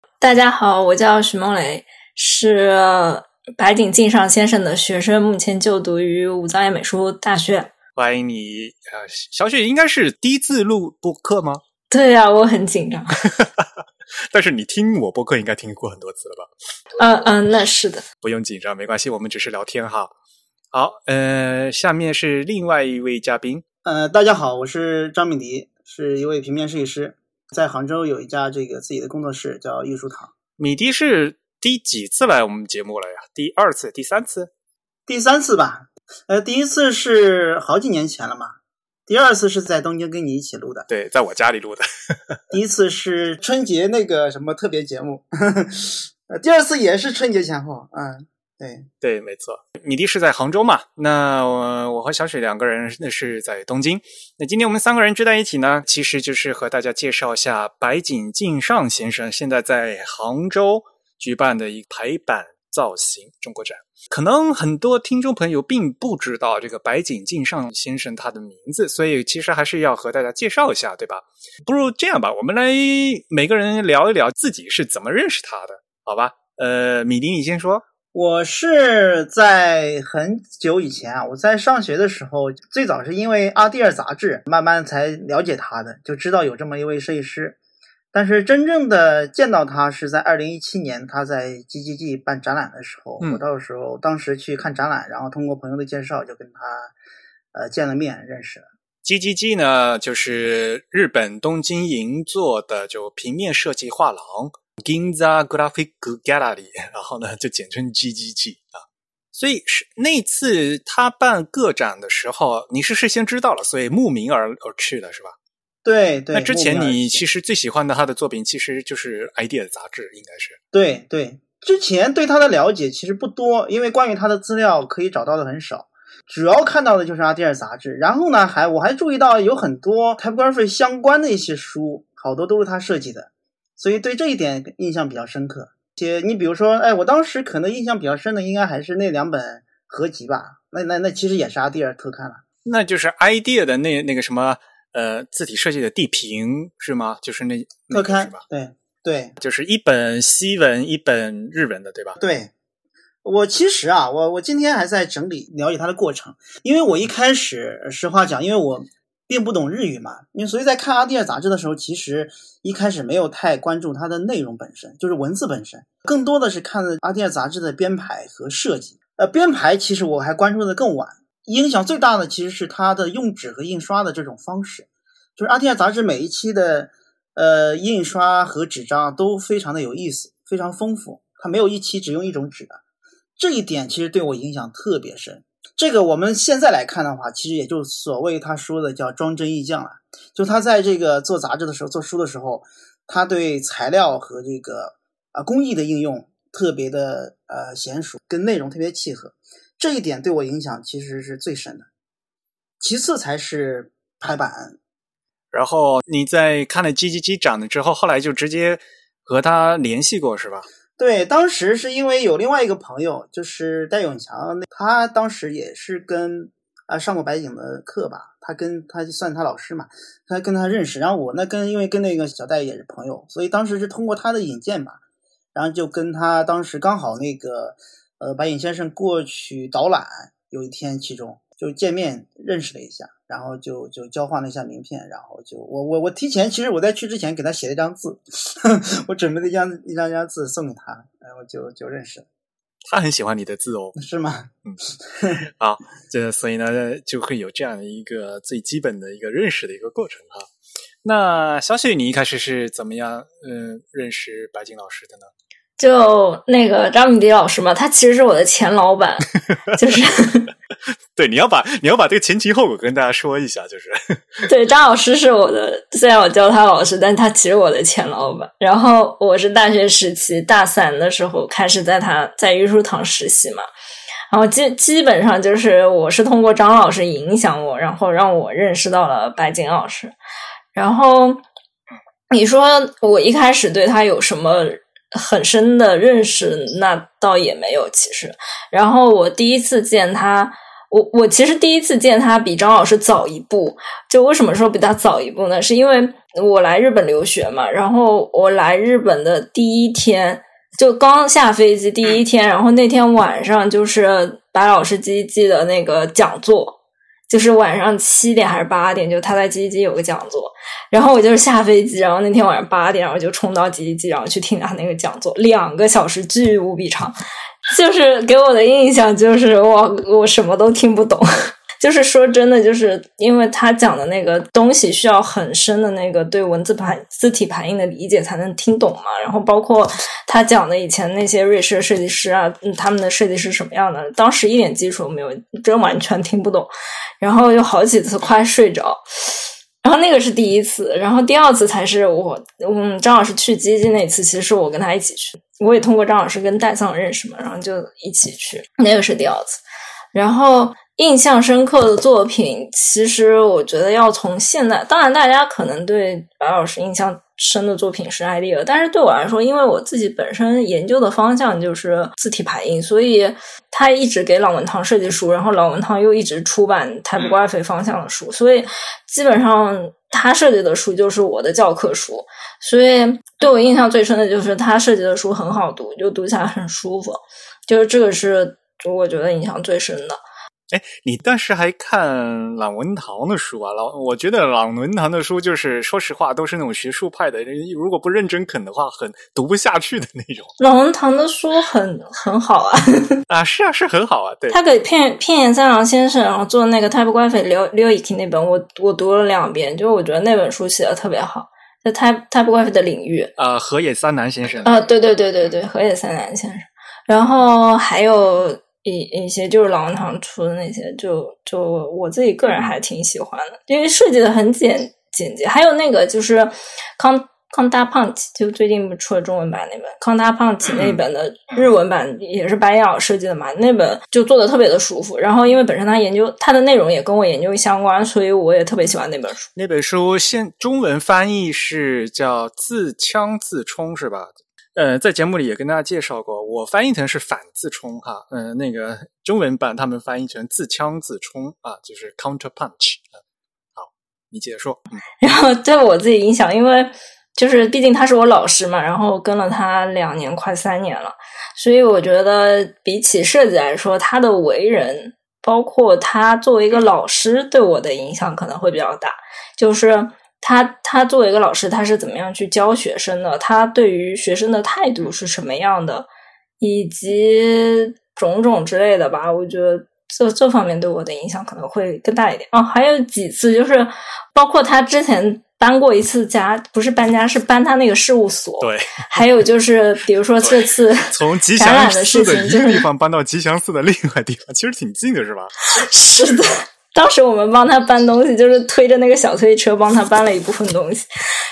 大家好，我叫徐梦蕾，是白井敬上先生的学生，目前就读于武藏野美术大学。欢迎你，呃，小雪应该是第一次录播客吗？对呀，我很紧张。但是你听我播客应该听过很多次了吧？嗯嗯，那是的。不用紧张，没关系，我们只是聊天哈。好，呃，下面是另外一位嘉宾。呃，大家好，我是张敏迪，是一位平面设计师，在杭州有一家这个自己的工作室，叫艺术堂。米迪是第几次来我们节目了呀？第二次、第三次？第三次吧。呃，第一次是好几年前了嘛，第二次是在东京跟你一起录的，对，在我家里录的。第一次是春节那个什么特别节目，呃，第二次也是春节前后，嗯，对对，没错。米蒂是在杭州嘛？那我我和小雪两个人那是在东京。那今天我们三个人聚在一起呢，其实就是和大家介绍一下白井敬尚先生现在在杭州举办的一排版造型中国展。可能很多听众朋友并不知道这个白井敬上先生他的名字，所以其实还是要和大家介绍一下，对吧？不如这样吧，我们来每个人聊一聊自己是怎么认识他的，好吧？呃，米迪，你先说。我是在很久以前啊，我在上学的时候，最早是因为《阿蒂尔》杂志，慢慢才了解他的，就知道有这么一位设计师。但是真正的见到他是在二零一七年，他在 GGG 办展览的时候，我到时候当时去看展览，然后通过朋友的介绍就跟他呃见了面，认识了。GGG 呢，就是日本东京银座的就平面设计画廊 Ginza Graphic Gallery，然后呢就简称 GGG 啊。所以是那次他办个展的时候，你是事先知道了，所以慕名而而去的是吧？对对，那之前你其实最喜欢的他的作品，其实就是《idea》杂志，应该是。对对，之前对他的了解其实不多，因为关于他的资料可以找到的很少，主要看到的就是《阿迪尔》杂志。然后呢，还我还注意到有很多 typography 相关的一些书，好多都是他设计的，所以对这一点印象比较深刻。且你比如说，哎，我当时可能印象比较深的，应该还是那两本合集吧。那那那其实也是阿迪尔特刊了，那就是《idea》的那那个什么。呃，字体设计的地平是吗？就是那特刊吧？对对，就是一本西文，一本日文的，对吧？对，我其实啊，我我今天还在整理了解它的过程，因为我一开始实话讲，因为我并不懂日语嘛，因为所以在看阿蒂尔杂志的时候，其实一开始没有太关注它的内容本身，就是文字本身，更多的是看阿蒂尔杂志的编排和设计。呃，编排其实我还关注的更晚。影响最大的其实是它的用纸和印刷的这种方式，就是《阿提亚》杂志每一期的呃印刷和纸张都非常的有意思，非常丰富。它没有一期只用一种纸的，这一点其实对我影响特别深。这个我们现在来看的话，其实也就所谓他说的叫装帧意匠了。就他在这个做杂志的时候、做书的时候，他对材料和这个啊工艺的应用特别的呃娴熟，跟内容特别契合。这一点对我影响其实是最深的，其次才是排版。然后你在看了叽叽叽展了之后，后来就直接和他联系过是吧？对，当时是因为有另外一个朋友，就是戴永强，他当时也是跟啊上过白景的课吧，他跟他就算他老师嘛，他跟他认识。然后我呢跟因为跟那个小戴也是朋友，所以当时是通过他的引荐吧，然后就跟他当时刚好那个。呃，白影先生过去导览，有一天其中就见面认识了一下，然后就就交换了一下名片，然后就我我我提前，其实我在去之前给他写了一张字，我准备了一张一张张字送给他，然后就就认识了。他很喜欢你的字哦，是吗？嗯，好，这所以呢就会有这样的一个最基本的一个认识的一个过程哈。那小雪，你一开始是怎么样嗯认识白金老师的呢？就那个张敏迪老师嘛，他其实是我的前老板，就是 对，你要把你要把这个前情后果跟大家说一下，就是 对张老师是我的，虽然我叫他老师，但他其实我的前老板。然后我是大学时期大三的时候开始在他在御书堂实习嘛，然后基基本上就是我是通过张老师影响我，然后让我认识到了白景老师。然后你说我一开始对他有什么？很深的认识，那倒也没有。其实，然后我第一次见他，我我其实第一次见他比张老师早一步。就为什么说比他早一步呢？是因为我来日本留学嘛。然后我来日本的第一天，就刚下飞机第一天，然后那天晚上就是白老师机记的那个讲座。就是晚上七点还是八点，就他在吉吉有个讲座，然后我就是下飞机，然后那天晚上八点，然后就冲到吉吉，然后去听他那个讲座，两个小时巨无比长，就是给我的印象就是我我什么都听不懂。就是说真的，就是因为他讲的那个东西需要很深的那个对文字排字体排印的理解才能听懂嘛。然后包括他讲的以前那些瑞士设计师啊，嗯他们的设计师什么样的，当时一点基础没有，真完全听不懂。然后有好几次快睡着。然后那个是第一次，然后第二次才是我，嗯，张老师去基金那次，其实是我跟他一起去，我也通过张老师跟戴桑认识嘛，然后就一起去，那个是第二次，然后。印象深刻的作品，其实我觉得要从现在，当然大家可能对白老师印象深的作品是艾丽尔，但是对我来说，因为我自己本身研究的方向就是字体排印，所以他一直给老文堂设计书，然后老文堂又一直出版 typography 方向的书，所以基本上他设计的书就是我的教科书，所以对我印象最深的就是他设计的书很好读，就读起来很舒服，就是这个是就我觉得印象最深的。哎，你当时还看朗文堂的书啊？老，我觉得朗文堂的书就是，说实话，都是那种学术派的，如果不认真啃的话，很读不下去的那种。朗文堂的书很很好啊，啊，是啊，是很好啊。对，他给片片野三郎先生然后做那个《Typography》刘刘以婷那本，我我读了两遍，就我觉得那本书写的特别好，在 Type Typography 的领域。呃，河野三男先生。啊，对对对对对，河野三男先生。然后还有。一一些就是老文堂出的那些，就就我自己个人还挺喜欢的，因为设计的很简简洁。还有那个就是康康大胖奇，就最近不出了中文版那本康大胖奇那本的日文版也是白鸟设计的嘛，那本就做的特别的舒服。然后因为本身他研究他的内容也跟我研究相关，所以我也特别喜欢那本书。那本书现中文翻译是叫自枪自冲，是吧？呃，在节目里也跟大家介绍过，我翻译成是反自冲哈，嗯，那个中文版他们翻译成自枪自冲啊，就是 counter punch。好，你接着说。然后对我自己影响，因为就是毕竟他是我老师嘛，然后跟了他两年快三年了，所以我觉得比起设计来说，他的为人，包括他作为一个老师对我的影响可能会比较大，就是。他他作为一个老师，他是怎么样去教学生的？他对于学生的态度是什么样的？以及种种之类的吧。我觉得这这方面对我的影响可能会更大一点。哦，还有几次就是，包括他之前搬过一次家，不是搬家，是搬他那个事务所。对。还有就是，比如说 这次从吉祥寺的一个地方搬到吉祥寺的另外地方，其实挺近的，是吧？是的。当时我们帮他搬东西，就是推着那个小推车帮他搬了一部分东西。